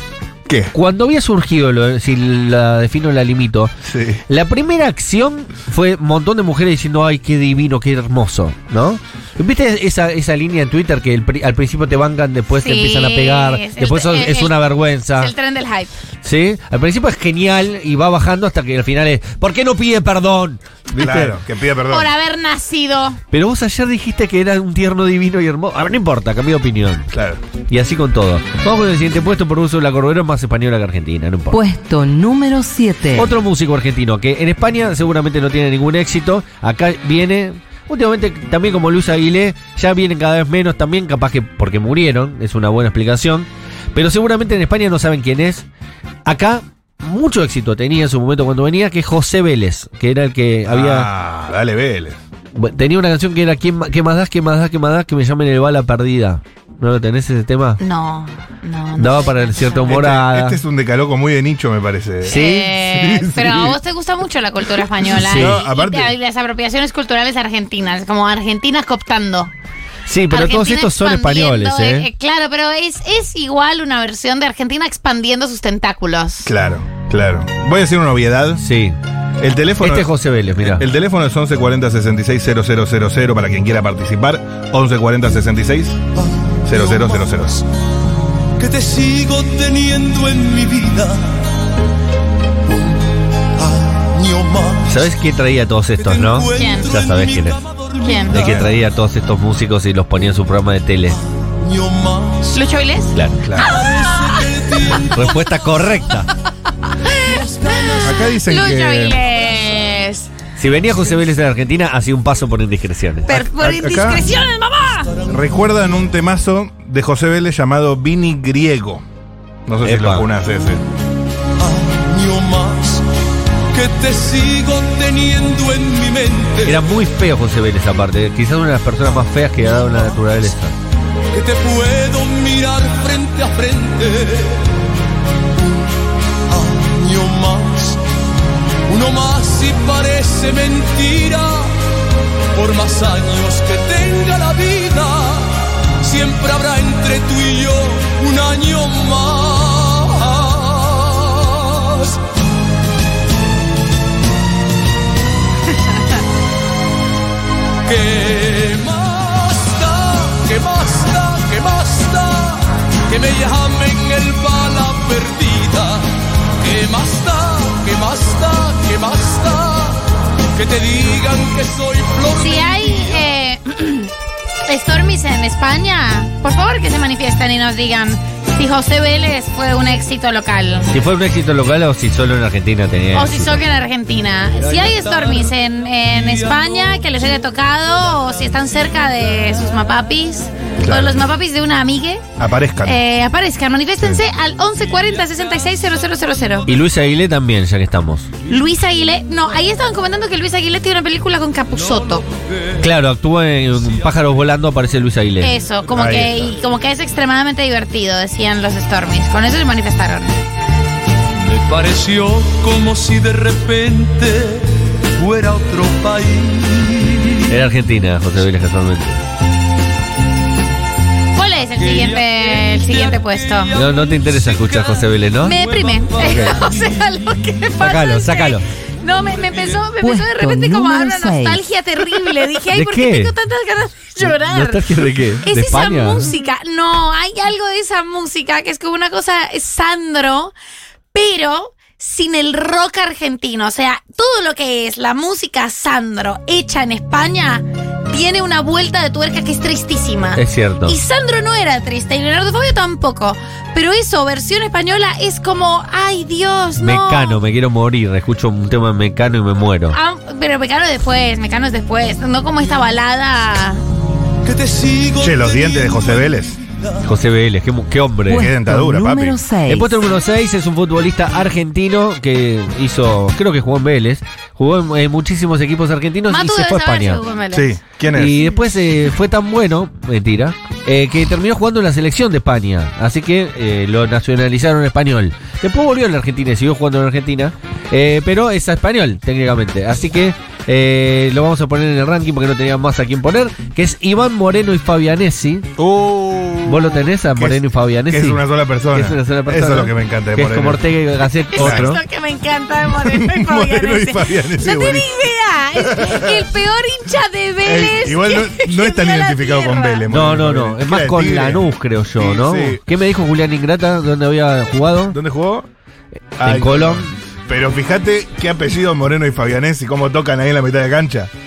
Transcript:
¿Qué? cuando había surgido, lo- si la defino la limito, Sí. la primera acción fue un montón de mujeres diciendo, ay, qué divino, qué hermoso, ¿no? ¿Viste esa, esa línea en Twitter que el pri- al principio te bancan, después te Sí, empiezan a pegar, es el- después sos- el- es el- una Ah. vergüenza? es el tren del hype ¿Sí? Al principio es genial y va bajando hasta que al final es, ¿por qué no pide perdón? ¿Viste? Claro, que pida perdón. por haber nacido Pero vos ayer dijiste que era un tierno divino y hermoso. A ver, no importa, cambié de opinión. Claro. Y así con todo. Vamos con el siguiente puesto por uso de la Corbero es más española que argentina, no importa. Puesto número 7. Otro músico argentino que en España seguramente no tiene ningún éxito. Acá viene, últimamente también como Luis Aguilé, ya vienen cada vez menos también, capaz que porque murieron, es una buena explicación. Pero seguramente en España no saben quién es. Acá mucho éxito tenía en su momento cuando venía, que es José Vélez, que era el que había... Ah, dale Vélez. Bueno, Tenía una canción que era ¿Quién ma- ¿Qué más das? ¿Qué más das? ¿Qué más das? Que me llamen el bala perdida. ¿No lo tenés ese tema? no no, no Daba sé para qué el pasó. cierto humor. Morada. Este, este es un decaloco muy de nicho, me parece. Sí. Eh, sí, pero a sí. vos te gusta mucho la cultura española Sí. y, No, aparte- y las apropiaciones culturales argentinas, como argentinas cooptando. Sí, pero todos Argentina estos son expandiendo, españoles, ¿eh? eh, claro, pero es, es igual una versión de Argentina expandiendo sus tentáculos. Claro, claro. Voy a decir una obviedad. Sí. El teléfono. Este es José Vélez, mirá. El teléfono es 1140 66 000 para quien quiera participar. 1140 66 0000. que te sigo teniendo en mi vida. Un año más. ¿Sabés quién traía todos estos, no? ¿Quién? Ya sabés quién es. ¿Quién? El que Claro. traía a todos estos músicos y los ponía en su programa de tele. Año más. ¿Lucho Vilés? Claro. Claro. Respuesta correcta. Acá dicen Lucho que. Vilés. Si venía José Vélez a la Argentina, hacía un paso por indiscreciones. Pero a- por acá- indiscreciones, mamá. Recuerdan un temazo de José Vélez llamado Vini Griego. No sé si Epa. lo junás ese. Año más. Que te sigo teniendo en mi mente. Era muy feo José Vélez aparte. Quizás una de las personas más feas que ha dado la naturaleza. Que te puedo mirar frente a frente. Un año más. Uno más y parece mentira. Por más años que tenga la vida, siempre habrá entre tú y yo un año más. Que basta, que basta, que basta, que me llamen el bala perdida. Que basta, que basta, que basta, que te digan que soy flor. Si de hay eh, Stormis en España, por favor que se manifiesten y nos digan si José Vélez fue un éxito local. Si fue un éxito local o si solo en Argentina Eh, tenía. O si éxito. son en Argentina. Si hay Stormis en, en España que les haya tocado, o si están cerca de sus mapapis, o Claro. los mapapis de una amigue, Aparezcan. eh, aparezcan, manifiestense al 1140 66 000. Y Luis Aguilé también, ya que estamos. Luis Aguilé, no, ahí estaban comentando que Luis Aguilé tiene una película con Capusotto. Claro, actúa en Pájaros Volando, aparece Luis Aguilé. Eso, como Ahí que, y como que es extremadamente divertido, decían los Stormies. Con eso se manifestaron. Me pareció como si de repente fuera otro país. Este. Era Argentina, José Vélez, casualmente. ¿Cuál es el siguiente, el siguiente puesto? No, no te interesa escuchar a José Vélez, ¿no? Me deprime. o sea, lo que pasa. Sácalo, es que- sácalo. No, me, me empezó, me empezó Puesto de repente como a dar una número seis. nostalgia terrible. Dije, ay, ¿De ¿por qué? qué? tengo tantas ganas de llorar? ¿Nostalgia de qué? Es ¿De esa España? música. No, hay algo de esa música que es como una cosa es Sandro, pero sin el rock argentino. O sea, todo lo que es la música Sandro hecha en España tiene una vuelta de tuerca que es tristísima. Es cierto. Y Sandro no era triste y Leonardo Fabio tampoco. Pero eso, versión española, es como, ay Dios, no. Mecano, me quiero morir. Escucho un tema de Mecano y me muero. Ah, pero Mecano es después, Mecano es después. No como esta balada. Que te sigo. Che, los dientes de José Vélez. José Vélez, qué, mu- qué hombre. Qué Puesto dentadura, papi. número 6. El puesto número 6 es un futbolista argentino que hizo, creo que jugó en Vélez, jugó en, en muchísimos equipos argentinos y Matu se debe fue a saber España. si jugó en Vélez. Sí, ¿quién es? Y después eh, fue tan bueno, mentira, eh, que terminó jugando en la selección de España. Así que eh, lo nacionalizaron español. Después volvió a la Argentina y siguió jugando en la Argentina. eh, pero es español, técnicamente. Así que eh, lo vamos a poner en el ranking porque no tenía más a quién poner. Que es Iván Moreno y Fabianesi. Uh, ¿Vos lo tenés a que Moreno y es- Fabianesi? que es una sola persona. Es una sola persona. Eso es lo que me encanta de Que es Moreno. como Ortega y Gasset, Eso es otro. lo que me encanta de Moreno y Moreno y Fabián. Fabianese, No tenía buenísimo. idea. Es el peor hincha de Vélez. Ey, igual no, que- no que es tan vio la identificado con tierra. Vélez. No, Moreno no, y no. Fabianese. Es más Era con Tigre. Lanús, creo yo, Sí, ¿no? sí. ¿Qué me dijo Julián Ingrata? ¿Dónde había jugado? ¿Dónde jugó? En Colón. Pero fíjate qué apellido Moreno y Fabianesi, cómo tocan ahí en la mitad de cancha.